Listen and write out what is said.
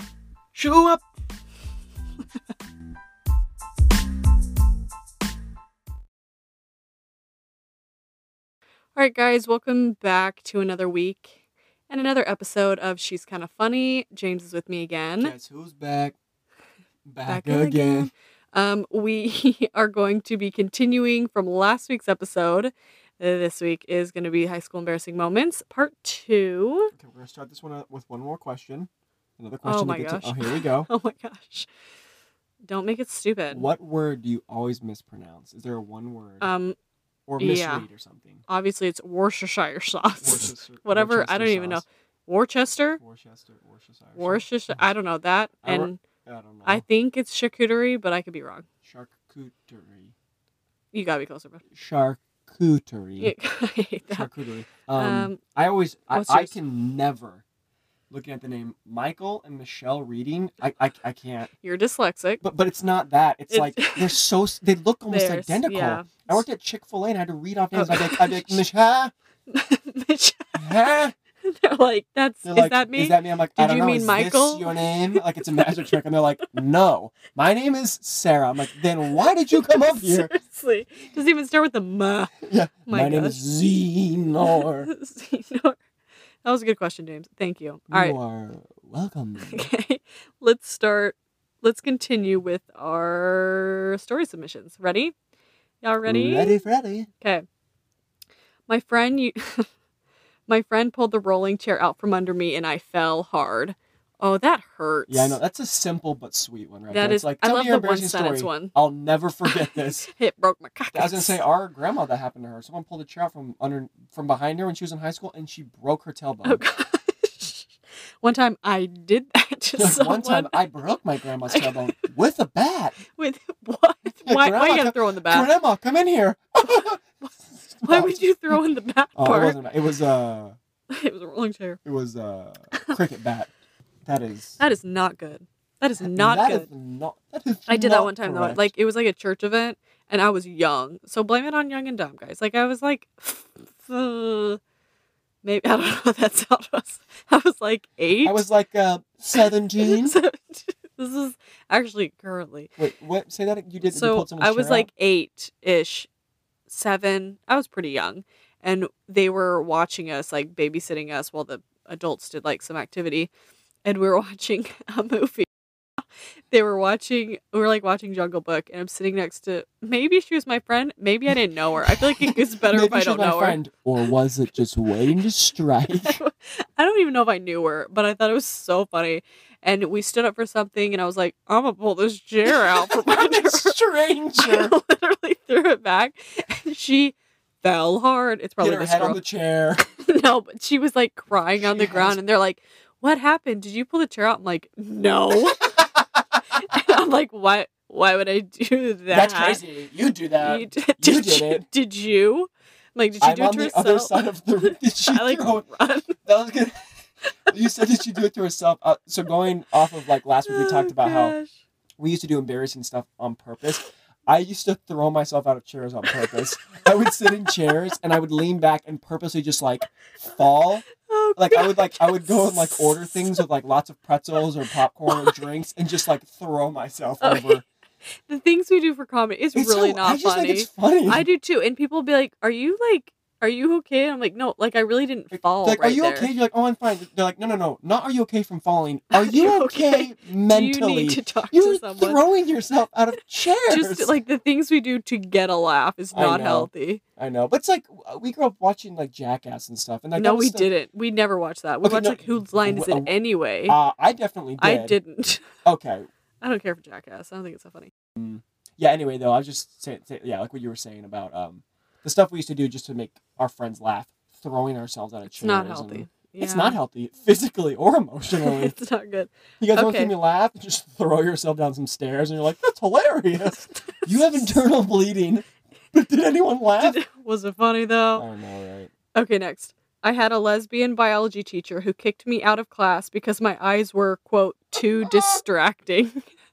Show up! All right, guys, welcome back to another week and another episode of She's Kind of Funny. James is with me again. Guess who's back? Back, Back again. Um, we are going to be continuing from last week's episode. Uh, This week is going to be High School Embarrassing Moments, part two. Okay, we're gonna start this one out with one more question. Another Oh question. to my get to- gosh. oh, here we go. Oh my gosh. Don't make it stupid. what word do you always mispronounce? Is there a one word Um, or misread yeah. or something? obviously, it's Worcestershire sauce. Worcester- Whatever, I Worcester don't even sauce. Worcester? Worcester, Worcestershire. sauce. Worcestershire. I don't know that. I wor- And I don't know. I think it's charcuterie, but I could be wrong. Charcuterie. You gotta be closer, bro. Charcuterie. Yeah, I hate that. Charcuterie. Um, Um, I always, I, what's I yours? can never, looking at the name Michael and Michelle reading, I, I, I can't. you're dyslexic. But but it's not that. It's, It's- like they're so, s- they look almost There's- identical. Yeah. I worked at Chick Fil A and I had to read off names. Oh. I'd be like, I'd be like, Michelle, huh? They're like, that's They're is like, that me? Is that me? I'm like, I Did don't you know. mean is Michael? this your name? Like it's a magic trick, and they're like, no, my name is Sarah. I'm like, then why did you come up here? Seriously, doesn't even start with the ma. Yeah, My, my, name is Zenor. Xenor. That was a good question, James. Thank you. All You right. are welcome. Okay. Let's start. Let's continue with our story submissions. Ready? Y'all ready? Ready, Freddy. Okay. My friend, you, my friend pulled the rolling chair out from under me, and I fell hard. Oh, that hurts. Yeah, I know. That's a simple but sweet one, right? That there. It's is- like, I tell love me your the one embarrassing sentence story. one. I'll never forget this. It broke my cock. Oh, I was gonna say our grandma that happened to her. Someone pulled a chair out from under from behind her when she was in high school, and she broke her tailbone. Oh gosh. One time I did that to Like, someone. one time, I broke my grandma's I- tailbone with a bat. with what? why, Yeah, why grandma you gotta come- throw in the bat? Grandma, come in here. Why would you throw in the bat Oh, it part? wasn't. It was uh, It, was a rolling chair. it was uh, cricket bat. That is. That is not good. That is not that good. is not. That is. I did that not one time correct. though. Like it was like a church event, and I was young, so blame it on young and dumb guys. Like I was like, uh, maybe I don't know what that sound was. I was like eight. I was like uh, seventeen. So, this is actually currently. Wait, what? Say that you did. you so pulled someone's I was chair like eight ish, seven. I was pretty young, and they were watching us, like babysitting us, while the adults did like some activity, and we were watching a movie. They were watching. We were like watching Jungle Book, and I'm sitting next to. Maybe she was my friend. Maybe I didn't know her. I feel like it gets out? better Maybe if I she's don't my know her. friend, or was it just waiting to strike? I don't even know if I knew her, but I thought it was so funny. And we stood up for something, and I was like, "I'm gonna pull this chair out from under a her." stranger. I literally threw it back, and she fell hard. It's Hit probably her this head on girl. the chair. no, but she was like crying on the She ground, has- and they're like, "What happened? Did you pull the chair out?" I'm like, "No." and I'm like, "Why? Why would I do that?" That's crazy. You do that. You, did, did did you, it. Did you? I'm like, did you I'm do it on to the yourself? other side of the room. Did she I like throw it? run. That was good. You said that you do it to herself. Uh, so going off of like last week, we talked Oh, about how gosh. we used to do embarrassing stuff on purpose. I used to throw myself out of chairs on purpose. I would sit in chairs and I would lean back and purposely just like fall Oh, like I would like I gosh. would go and like order things with like lots of pretzels or popcorn or drinks and just like throw myself Okay. over. The things we do for comedy is It's Oh, really so- not I just funny. think it's funny. I do too. And people be like, "Are you like, are you okay?" And I'm like, "No, like I really didn't Like- fall." They're like, right are you there. okay? You're like, oh, I'm fine. They're like, no, no, no. Not are you okay from falling? Are you you okay mentally? Do you need to talk You're to someone? throwing yourself out of chairs. Just like the things we do to get a laugh is I not know. healthy. I know, but it's like uh, we grew up watching like Jackass and stuff, and like no, that was we stuff- didn't. We never watched that. We Okay, watched no, like Whose Line Is It w- Anyway? Uh, I definitely did. I didn't. Okay. I don't care for Jackass. I don't think it's so funny. Yeah. Anyway, though, I was just saying, say, yeah, like what you were saying about um, the stuff we used to do just to make our friends laugh, throwing ourselves out of It's chairs. not and- healthy. It's Yeah. not healthy physically or emotionally. it's not good. You guys want to Okay. make me laugh? Just throw yourself down some stairs, and you're like, "That's hilarious." you have internal bleeding, but did anyone laugh? Was it funny though? I know, right? Okay, next. I had a lesbian biology teacher who kicked me out of class because my eyes were, quote, too distracting.